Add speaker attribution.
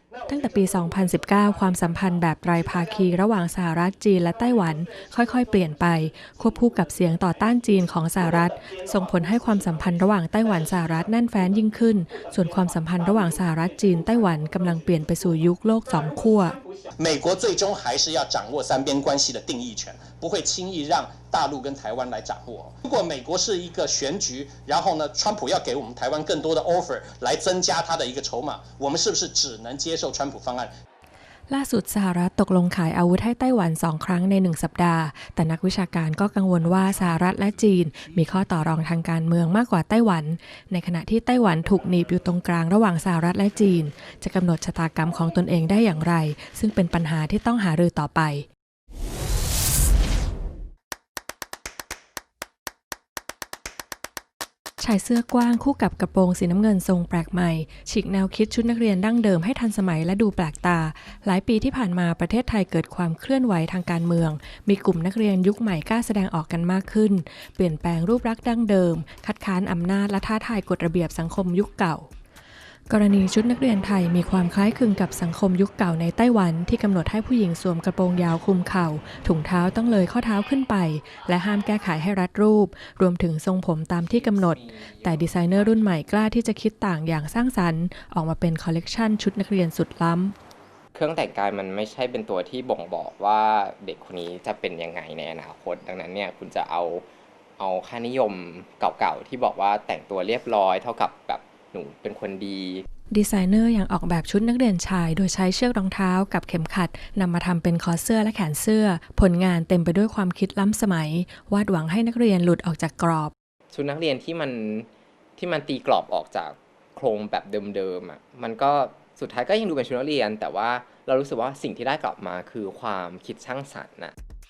Speaker 1: ตั้งแต่ปี 2019 ความสัมพันธ์แบบไตรภาคีระหว่างสหรัฐจีนและไต้หวัน ค่อยๆ เปลี่ยนไป ควบคู่กับเสียงต่อต้านจีนของสหรัฐ ส่งผลให้ความสัมพันธ์ระหว่างไต้หวันสหรัฐแน่นแฟ้นยิ่งขึ้น ส่วนความสัมพันธ์ระหว่างสหรัฐจีนไต้หวันกำลังเปลี่ยนไปสู่ยุคโลกสองขั้ว
Speaker 2: 美国最终还是要掌握三边关系的定义权，不会轻易让大陆跟台湾来掌握。如果美国是一个选举，然后呢，川普要给我们台湾更多的 offer 来增加他的一个筹码，我们是不是只能接受川普方案？
Speaker 1: ล่าสุดสหรัฐตกลงขายอาวุธให้ไต้หวันสองครั้งในหนึ่งสัปดาห์ แต่นักวิชาการก็กังวลว่าสหรัฐและจีน มีข้อต่อรองทางการเมืองมากกว่าไต้หวัน ในขณะที่ไต้หวันถูกหนีบอยู่ตรงกลางระหว่างสหรัฐและจีน จะกำหนดชะตากรรมของตนเองได้อย่างไร ซึ่งเป็นปัญหาที่ต้องหารือต่อไป ชายเสื้อกว้างคู่กับกระโปรงสีน้ำเงินทรงแปลกใหม่ ฉีกแนวคิดชุดนักเรียนดั้งเดิมให้ทันสมัยและดูแปลกตา หลายปีที่ผ่านมาประเทศไทยเกิดความเคลื่อนไหวทางการเมือง มีกลุ่มนักเรียนยุคใหม่กล้าแสดงออกกันมากขึ้น เปลี่ยนแปลงรูปลักษณ์ดั้งเดิม คัดค้านอำนาจและท้าทายกฎระเบียบสังคมยุคเก่า กรณีชุดนักเรียนไทยมีความคล้ายคลึงกับสังคมยุคเก่าในไต้หวันที่กำหนดให้ผู้หญิงสวมกระโปรงยาวคลุมเข่า ถุงเท้าต้องเลยข้อเท้าขึ้นไป และห้ามแก้ไขให้รัดรูป รวมถึงทรงผมตามที่กำหนด แต่ดีไซเนอร์รุ่นใหม่กล้าที่จะคิดต่างอย่างสร้างสรรค์ ออกมาเป็นคอลเลกชันชุดนักเรียนสุดล้ำ
Speaker 3: เครื่องแต่งกายมันไม่ใช่เป็นตัวที่บ่งบอกว่าเด็กคนนี้จะเป็นยังไงในอนาคต ดังนั้นเนี่ยคุณจะเอาเอาค่านิยมเก่าๆที่บอกว่าแต่งตัวเรียบร้อย เท่ากับแบบ หนูเป็นคนดี
Speaker 1: ดีไซเนอร์ยังออกแบบชุดนักเรียนชาย โดยใช้เชือกรองเท้ากับเข็มขัดนำมาทำเป็นคอเสื้อและแขนเสื้อ ผลงานเต็มไปด้วยความคิดล้ำสมัย วาดหวังให้นักเรียนหลุดออกจากกรอบ
Speaker 3: ชุดนักเรียนที่มันที่มันตีกรอบออกจากโครงแบบเดิมๆอะมันก็สุดท้ายก็ยังดูเป็นชุดนักเรียน แต่ว่าเรารู้สึกว่าสิ่งที่ได้กลับมาคือความคิดสร้างสรรค์น่ะ